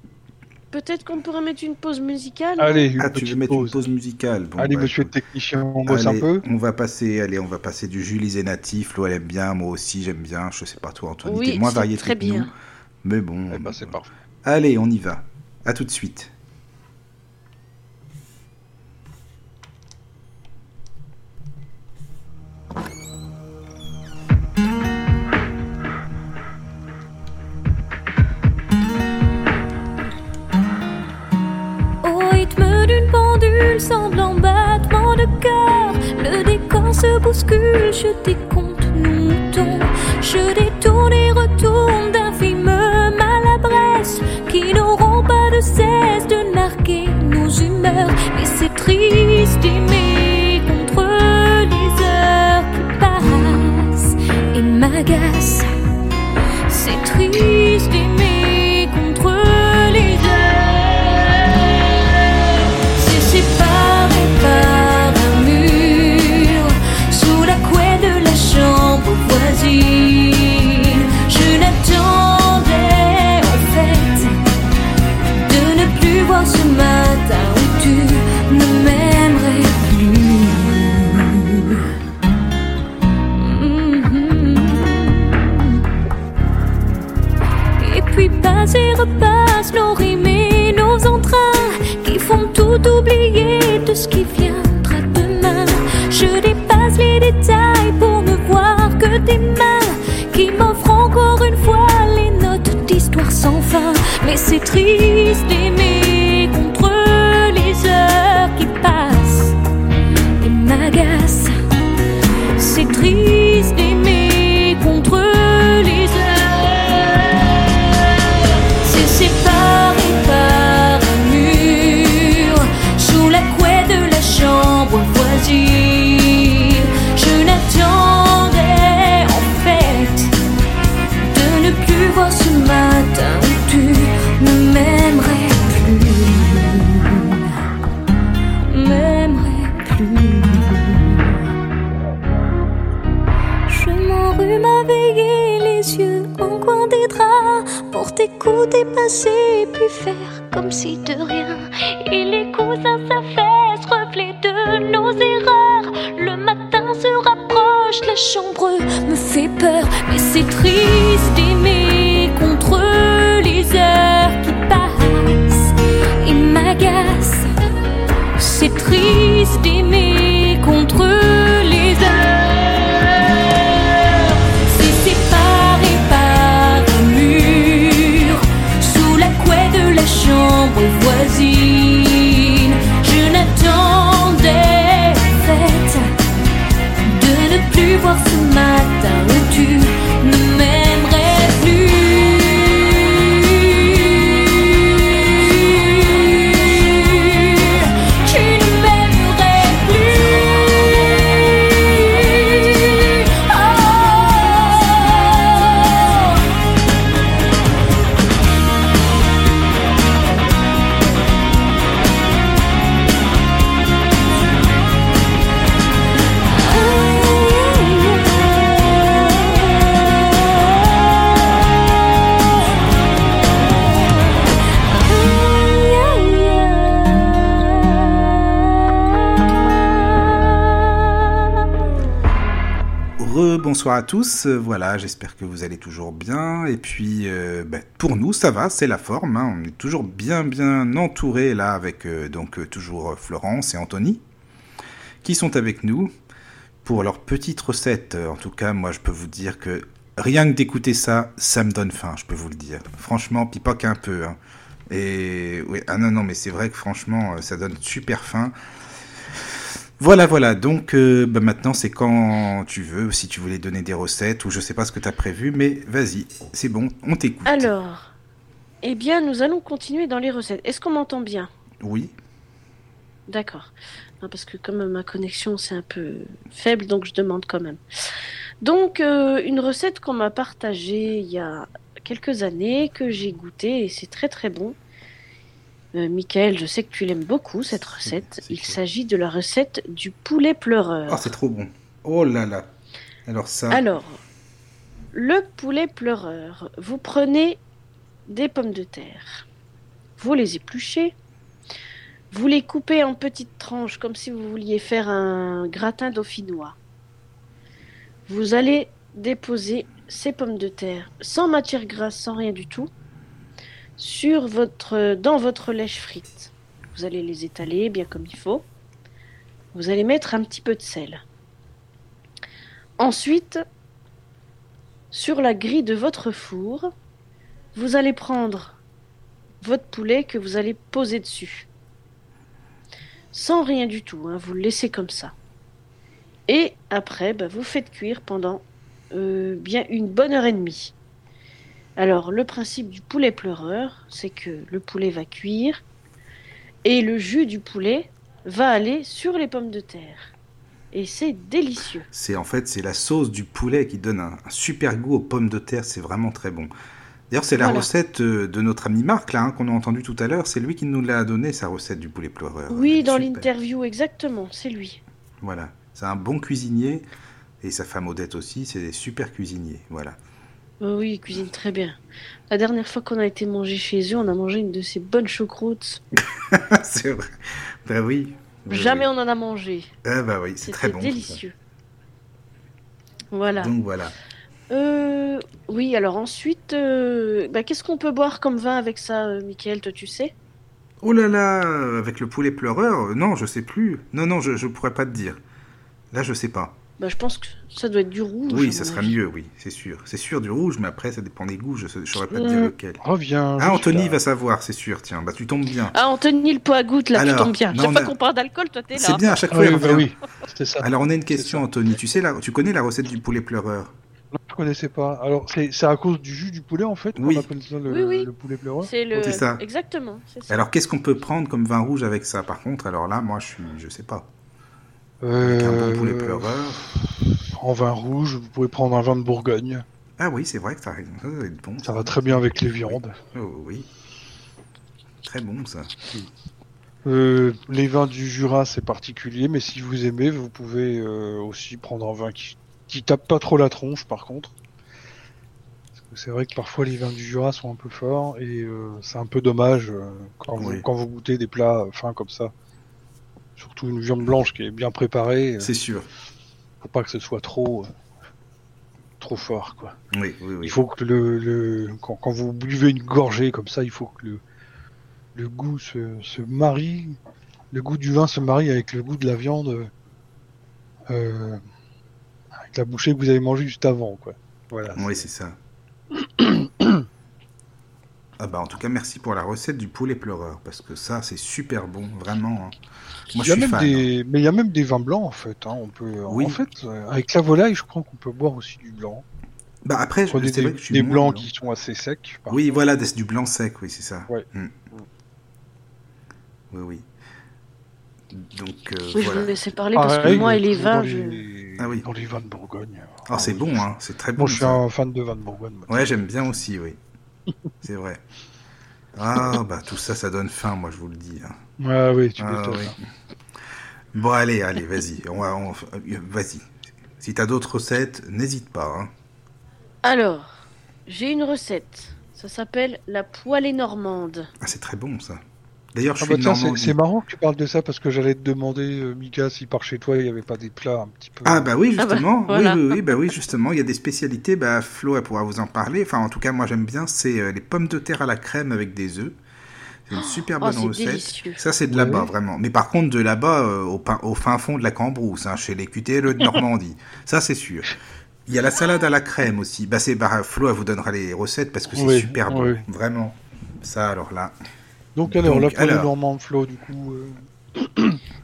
Peut-être qu'on pourrait mettre une pause musicale. Allez, une Ah, tu petite veux mettre pause. une pause musicale. Bon, Allez, bah, monsieur le écoute. technicien, on bosse un Allez, peu. On va passer, allez, on va passer du Jules Natif. Flo, elle aime bien, moi aussi, j'aime bien. Je sais pas toi, Anthony, Oui, t'es moins c'est varié très que nous, bien. Mais bon. Eh ben, c'est parfait. Allez, on y va. À tout de suite. Au rythme d'une pendule bouscule, semblant battement de cœur. Le décor se bouscule, je décompte, nous moutons. Je détourne et retourne d'infimes maladresses qui n'auront pas de cesse de narguer nos humeurs. Mais c'est triste d'aimer contre les heures qui passent et m'agacent. C'est triste d'aimer contre les heures. C'est séparé par un mur, sous la couette de la chambre voisine. Je n'attendais en fait de ne plus voir ce matin où tu ne m'aimerais plus. Mhm. Et puis passe et repasse nos rimes et nos entrains qui font tout oublier de ce qui viendra demain. Je dépasse les détails pour ne voir que tes mains qui m'offrent encore une fois les notes d'histoire sans fin. Mais c'est triste d'aimer contre les heures qui passent et m'agacent. C'est triste d'aimer contre les heures. C'est séparé par un mur, sous la couette de la chambre voisine. Je n'attendais en fait de ne plus voir ce matin où tu ne m'aimerais plus. M'aimerais plus. Je m'enrhume à veiller les yeux en coin des draps pour t'écouter passer puis faire comme si de rien. Et les cousins s'affaissent, reflet de nos erreurs. Le matin se rapproche, la chambre me fait peur. Mais c'est triste d'aimer contre les heures qui passent et m'agacent. C'est triste d'aimer contre les heures. C'est séparé par un mur, sous la couette de la chambre voisine. Je n'attendais en fait de ne plus voir ce matin où tu ne m'aimerais plus. Tu ne m'aimerais plus. Ah. Oh. Rebonsoir à tous, euh, voilà, j'espère que vous allez toujours bien. Et puis, euh, bah, pour nous, ça va, c'est la forme. hein. On est toujours bien, bien entourés là avec euh, donc euh, toujours euh, Florence et Anthony qui sont avec nous pour leur petite recette. Euh, En tout cas, moi, je peux vous dire que rien que d'écouter ça, ça me donne faim, je peux vous le dire. Franchement, pipoque un peu. hein. Et oui, ah non, non, mais c'est vrai que franchement, euh, ça donne super faim. Voilà, voilà. Donc euh, bah, maintenant, c'est quand tu veux, si tu voulais donner des recettes ou je sais pas ce que tu as prévu, mais vas-y, c'est bon, on t'écoute. Alors, eh bien, nous allons continuer dans les recettes. Est-ce qu'on m'entend bien Oui, D'accord. Non, parce que comme ma connexion c'est un peu faible, donc je demande quand même. Donc euh, une recette qu'on m'a partagée il y a quelques années, que j'ai goûtée et c'est très très bon. Euh, Michael, je sais que tu l'aimes beaucoup cette recette. c'est Il cool. s'agit de la recette du poulet pleureur. oh, c'est trop bon. Oh là là. Alors ça, Alors, le poulet pleureur, vous prenez des pommes de terre, vous les épluchez, vous les coupez en petites tranches comme si vous vouliez faire un gratin dauphinois. Vous allez déposer ces pommes de terre sans matière grasse, sans rien du tout, sur votre, dans votre lèche frite. Vous allez les étaler bien comme il faut. Vous allez mettre un petit peu de sel. Ensuite, sur la grille de votre four, vous allez prendre votre poulet que vous allez poser dessus. sans rien du tout. hein, vous le laissez comme ça. Et après, bah, vous faites cuire pendant euh, bien une bonne heure et demie. Alors, le principe du poulet pleureur, c'est que le poulet va cuire et le jus du poulet va aller sur les pommes de terre. Et c'est délicieux. C'est en fait c'est la sauce du poulet qui donne un, un super goût aux pommes de terre. C'est vraiment très bon. D'ailleurs, c'est la Voilà. recette euh, de notre ami Marc là hein, qu'on a entendu tout à l'heure. C'est lui qui nous l'a donné sa recette du poulet pleureur. Oui, Euh, dans super. l'interview, exactement, c'est lui. Voilà. C'est un bon cuisinier et sa femme Odette aussi. C'est des super cuisiniers. Voilà. Oui, oui, il cuisine très bien. La dernière fois qu'on a été manger chez eux, on a mangé une de ces bonnes choucroutes. c'est vrai. Ben oui. Oui, Jamais oui. on en a mangé. Ah bah oui, c'est très bon. C'était tout ça. délicieux. Voilà. Donc voilà. Euh, oui, alors ensuite, euh, bah, qu'est-ce qu'on peut boire comme vin avec ça, euh, Michael, toi tu sais Oh là là, euh, avec le poulet pleureur, euh, non, je sais plus. Non, non, je, je pourrais pas te dire. Là, je sais pas. bah, Je pense que ça doit être du rouge. à Oui, mon ça sera avis. mieux, oui, c'est sûr. C'est sûr du rouge, mais après, ça dépend des goûts, je sa- je saurais pas te dire Mm. lequel. Reviens. je Ah, Anthony suis là. va savoir, c'est sûr, tiens, bah tu tombes bien. Ah, Anthony, le pot à gouttes, là, Alors, tu tombes bien. non, Chaque on fois a- qu'on parle d'alcool, toi t'es là. C'est bien, à chaque Ah fois. oui, il bah revient. oui, c'était ça. Alors, on a une question, Anthony. Tu sais, la... tu connais la recette du poulet pleureur Non, je connaissais pas. Alors, c'est c'est à cause du jus du poulet, en fait, Oui. qu'on appelle ça le, Oui, oui. le poulet pleureur C'est le. Oh, C'est ça. Exactement. c'est ça. Alors, qu'est-ce qu'on peut prendre comme vin rouge avec ça Par contre, alors là, moi, je suis, je sais pas. Avec un bon poulet pleureur. Euh, En vin rouge, vous pouvez prendre un vin de Bourgogne. Ah oui, c'est vrai que t'as raison, ça doit être bon. Ça va très bien avec les viandes. Oh, oui. Très bon, ça. Euh, les vins du Jura, c'est particulier, mais si vous aimez, vous pouvez euh, aussi prendre un vin qui, qui tape pas trop la tronche, par contre. Parce que C'est vrai que parfois les vins du Jura sont un peu forts et euh, c'est un peu dommage euh, quand, Oui. vous, quand vous goûtez des plats euh, fins comme ça. Surtout une viande blanche qui est bien préparée, euh, C'est sûr. faut pas que ce soit trop, euh, trop fort. Quoi. Oui, oui, oui. Il faut que le, le quand, quand vous buvez une gorgée comme ça, il faut que le, le goût se, se marie, le goût du vin se marie avec le goût de la viande, euh, avec la bouchée que vous avez mangée juste avant, quoi. Voilà. Oui, c'est ça. ah bah en tout cas, merci pour la recette du poulet pleureur, parce que ça, c'est super bon, vraiment. hein. Moi, il y je a suis même fan. hein. des, mais il y a même des vins blancs en fait. hein, On peut, Oui. en fait, euh, avec la volaille, je crois qu'on peut boire aussi du blanc. Bah après, je- Prenez c'est des, vrai que je suis des moins blancs blanc. qui sont assez secs. par Oui, voilà, des- du blanc sec, oui, c'est ça. Ouais. Mm. Oui, oui. Donc, euh, Oui, je vous voilà. laissais parler contre. parce que Pareil, moi et les dans vins, les- je. Ah oui. dans les vins de Bourgogne. euh, Ah, c'est bon, hein, c'est très bon. Moi, je suis ça. un fan de vins de Bourgogne. moi. Ouais, j'aime bien aussi, oui. c'est vrai. Ah, bah tout ça, ça donne faim, moi, je vous le dis. hein. Ah oui, tu Ah, m'étonnes. hein. oui. Bon, allez, allez, vas-y. On va- on- euh, Vas-y. Si t'as d'autres recettes, n'hésite pas. hein. Alors, j'ai une recette. Ça s'appelle la poêlée normande. Ah, c'est très bon, ça. D'ailleurs, je Ah suis bah tiens, c'est- normandie. c'est marrant que tu parles de ça parce que j'allais te demander, euh, Mika, si par chez toi il n'y avait pas des plats un petit peu. Ah bah oui, Ah bah, justement. Oui, voilà. oui, oui, bah oui, justement. Il y a des spécialités. Bah, Flo, elle pourra vous en parler. Enfin, en tout cas, moi, j'aime bien. C'est euh, les pommes de terre à la crème avec des œufs. C'est une super Oh, bonne c'est recette. délicieux. Ça, c'est de là-bas, Ouais. vraiment. Mais par contre, de là-bas, euh, au, pain- au fin fond de la Cambrousse, hein, chez les QTLE de Normandie. ça, c'est sûr. Il y a la salade à la crème aussi. Bah, c'est bah, Flo, elle vous donnera les recettes parce que c'est Oui, super oui. bon. Vraiment. Ça, alors là. donc alors, donc, là pour alors. les Normands Flo, du coup. euh,